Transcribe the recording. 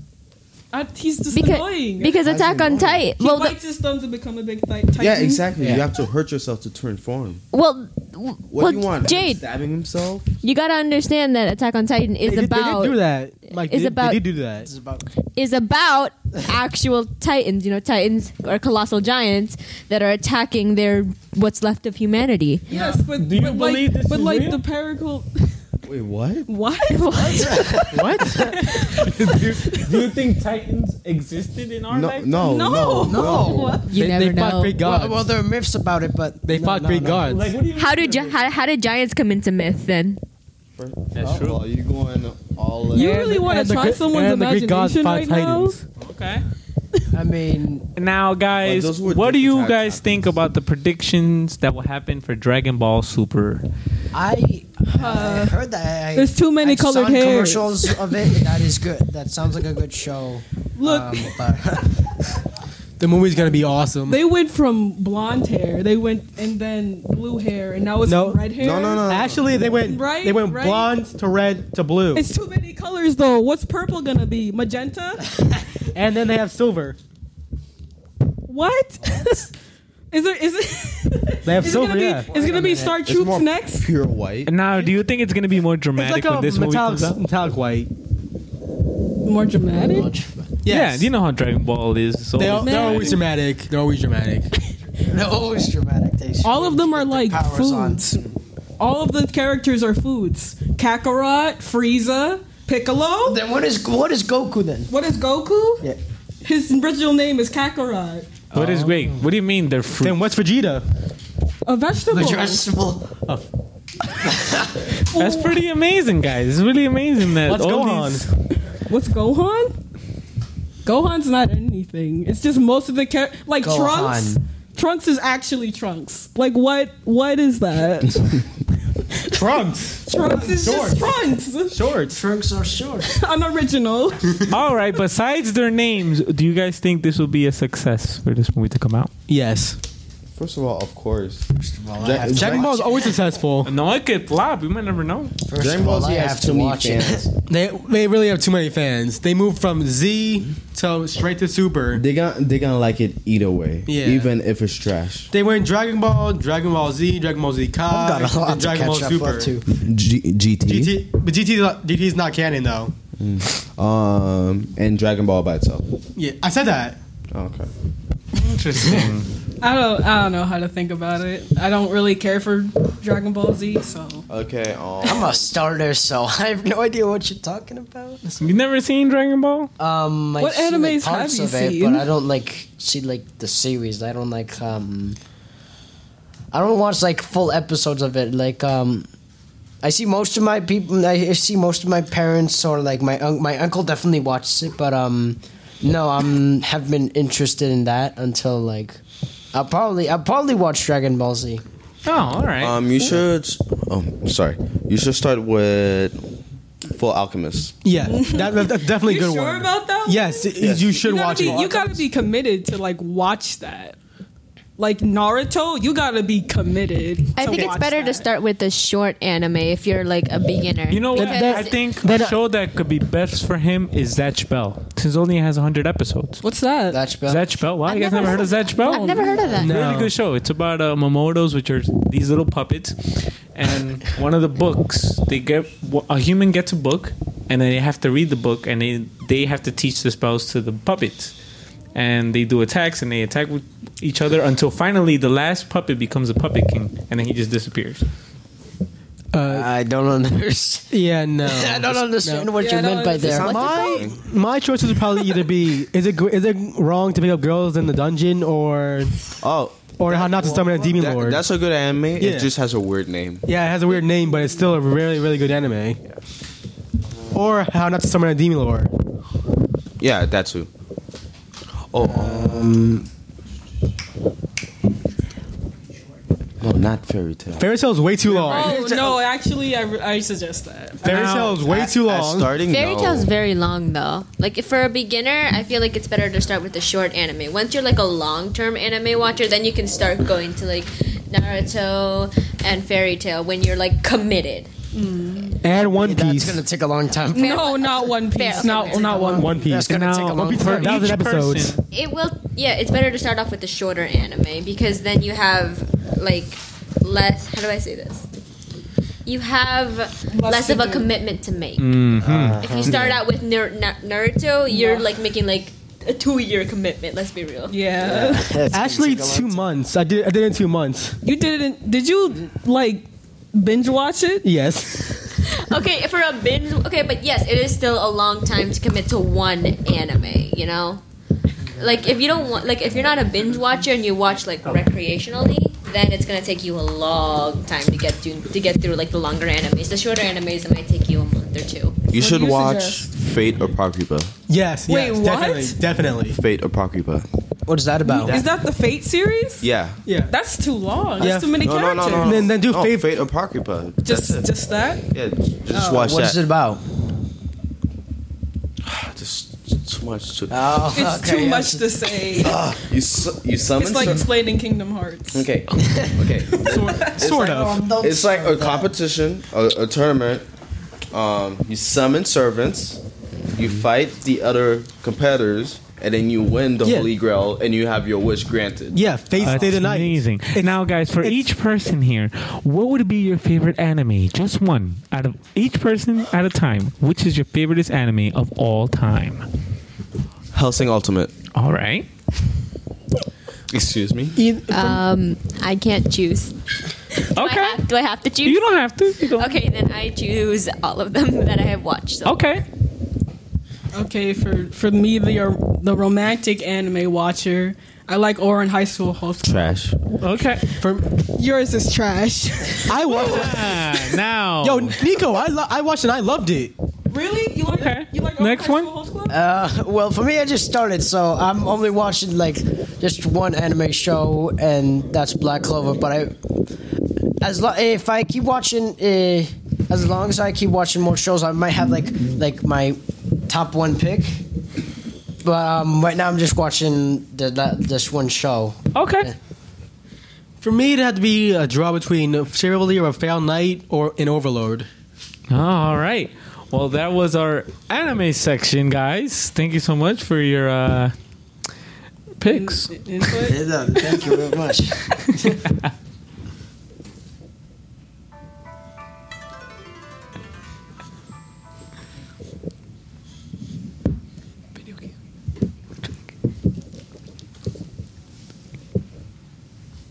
I, he's just because annoying. because Attack on Titan. he Well, the- bites his thumb to become a big ti- titan. Yeah, exactly. You Yeah. have to hurt yourself to turn form. well, w- What well, do you want? Jade, stabbing himself. you gotta understand that Attack on Titan is They did, they did do about that. Like, is they, about- they did do that. It's about is about actual titans. You know, titans or colossal giants that are attacking their what's left of humanity. Yes, but Do you but believe like, this But is like real? the pericle. Wait, what? What? do, do you think titans existed in our No, life? no, no, No. no. You they, never they fought know. great gods. well, well, there are myths about it, but they no, fought no, great no. gods. Like, what do you? How do gi- how, how did giants come into myth then? That's Oh, true. well, you going all in. You really And- wanna and the try Greek- someone's and the Greek gods imagination fought right now? titans. Okay. I mean, Now, guys, those were what do you different type guys titans. think about the predictions that will happen for Dragon Ball Super? I, I heard that. I, Uh, There's too many I've colored seen hairs. commercials of it. That is good. That sounds like a good show. Look, Um, but The movie's gonna be awesome. they went from blonde hair. They went and then blue hair, and now it's No. red hair. No, no, no. Actually, they went Right, they went right. blonde to red to blue, It's too many colors though. What's purple gonna be? Magenta? and then they have silver. What? Is there is it They have It's silver, gonna be, yeah. it's gonna be Star It's more Troops next. Pure white. And Now, do you think it's going to be more It's dramatic like a when this movie comes metallic, out? metallic white. More dramatic. Yes. Yeah, you know how Dragon Ball is. So They all, it's they're dramatic. always dramatic. They're always dramatic. They're always dramatic. They All of them are like powers on. foods. All of the characters are foods. Kakarot, Frieza, Piccolo. Then what is what is Goku then? What is Goku? Yeah. His original name is Kakarot. What Oh. is great? What do you mean they're fruit? Then what's Vegeta? A vegetable. The vegetable. That's pretty amazing, guys. It's really amazing that What's all Gohan? these- What's Gohan? Gohan's not anything. It's just most of the char- like Gohan. Trunks. Trunks is actually Trunks. Like what? What is that? Trunks. Trunks is just Trunks. Shorts. Trunks are short. Unoriginal. All right. Besides their names, do you guys think this will be a success for this movie to come out? Yes. First of all, of course. First of all, I Dra- have to Dragon watch Ball is it. always successful. No, it could flop. We might never know. First Dragon of Ball all, Z I has have too to many watch fans. it. They they really have too many fans. They moved from Z to straight to Super. They gon' they gonna like it either way. Yeah. Even if it's trash. They went Dragon Ball, Dragon Ball Z, Dragon Ball Z Kai, I've got a lot and to Dragon Ball catch up Super. on too. G- GT. GT, but GT is not- GT is not canon though. Um and Dragon Ball by itself. Yeah, I said that. Okay. Interesting. I don't. I don't know how to think about it. I don't really care for Dragon Ball Z. So Okay. um, I'm a starter, so I have no idea what you're talking about. you never seen Dragon Ball? Um, I What see, animes like, parts have you of it, seen? But I don't like see like the series. I don't like um. I don't watch like full episodes of it. Like um, I see most of my people. I see most of my parents or like my un- my uncle definitely watches it, but um, no, I'm have been interested in that until like. I'll probably I'll probably watch Dragon Ball Z. Oh, all right. Um, you should. Oh, sorry. You should start with Full Alchemist. Yeah, that, that- that's definitely you a good sure one. about that? yes, it- you should You gotta, watch be, it. you gotta be committed to like watch that. Like Naruto, you gotta be committed. I to think it's watch better to that. start with the short anime if you're like a beginner. you know what? Because- I think the show that could be best for him is Zatch Bell, since it only has 100 episodes. What's that? That's about Zatch Bell? Wow, you guys never heard of Zatch Bell? I've never heard of that. Really No. good show. It's about uh, Momotos, which are these little puppets, and one of the books they get a human gets a book, and then they have to read the book, and they they have to teach the spells to the puppets, and they do attacks, and they attack with each other until finally the last puppet becomes a puppet king, and then he just disappears. Uh, I don't understand. yeah, no. Oh, I don't understand what Yeah, I you don't meant by there. understand. My my choice would probably either be is it gr- is it wrong to pick up girls in the dungeon or Oh, or how not to summon a demon that- lord? that's a good anime. Yeah. It just has a weird name. yeah, it has a weird name, but it's still a really really good anime. Or how not to summon a demon lord. Yeah, that too. Oh. Um, no, not fairy tale. Fairy Tail is way too long. Oh no, actually, I, I suggest that. Fairy Tail is way too As long. starting Fairy no. tale is very long though. Like if for a beginner, I feel like it's better to start with a short anime. Once you're like a long-term anime watcher, then you can start going to like Naruto and Fairy Tale when you're like committed. And One That's Piece. gonna take a long time. No, not One Piece. Fair. Not not one. One Piece. That's gonna Now, take a long for time. each Thousand episodes. person- It will yeah, it's better to start off with a shorter anime because then you have like less how do I say this? You have less of a to do. commitment to make. If you start out with Nar- Na- Naruto, you're Yeah. like making like a two-year commitment, let's be real. Yeah. Actually, two months. I did. I did it in two months. you didn't. Did you like binge watch it? Yes. Okay, for a binge. Okay, but yes, it is still a long time to commit to one anime. You know, like if you don't want, like if you're not a binge watcher and you watch like recreationally, then it's gonna take you a long time to get to to get through like the longer animes. The shorter animes it might take you a month or two. You should do you watch suggest? Fate or Apocrypha. Yes. Wait, yes, what? Definitely. Definitely. Fate Apocrypha. What is that about? Is that the Fate series? Yeah. Yeah. That's too long. Yeah. That's too many No, no, characters. no, no, no. Then- then do no, Fate- Fate Apocrypha. That's Just it. just that. yeah, just watch What is that. it about? Just too much. Too. Oh, It's okay, too yeah. much to say. you su- you summon. It's like some- explaining Kingdom Hearts. okay. Okay. Sort of. It's like a competition, a, a tournament. Um, you summon servants, you fight the other competitors, and then you win the Yeah. Holy Grail, and you have your wish granted. Yeah, Fate That's Stay the Night. amazing. now, guys, for each person here, what would be your favorite anime? Just one out of each person at a time. Which is your favorite anime of all time? Helsing Ultimate. All right. Excuse me. Um, I can't choose. Do I Okay. have, do I have to choose? You don't have to. You don't. Okay, then I choose all of them that I have watched. So. Okay. Okay, for for me, the uh, the romantic anime watcher. I like Orin High School Host. Trash. Okay. For, Yours is trash. I watched it. Ah, now. Yo, Nico, I lo- I watched it. I loved it. really? You like Okay. you like Next Orin one? High School Host Club? Uh, well, for me, I just started, so I'm only watching like just one anime show, and that's Black Clover. But I, as lo- if I keep watching, uh, as long as I keep watching more shows, I might have like like my top one pick. But um, right now, I'm just watching the, that this one show. Okay. For me, it had to be a draw between Chevalier of Foul Knight or an Overlord. All right. Well, that was our anime section, guys. Thank you so much for your uh, picks. Input? Thank you very much.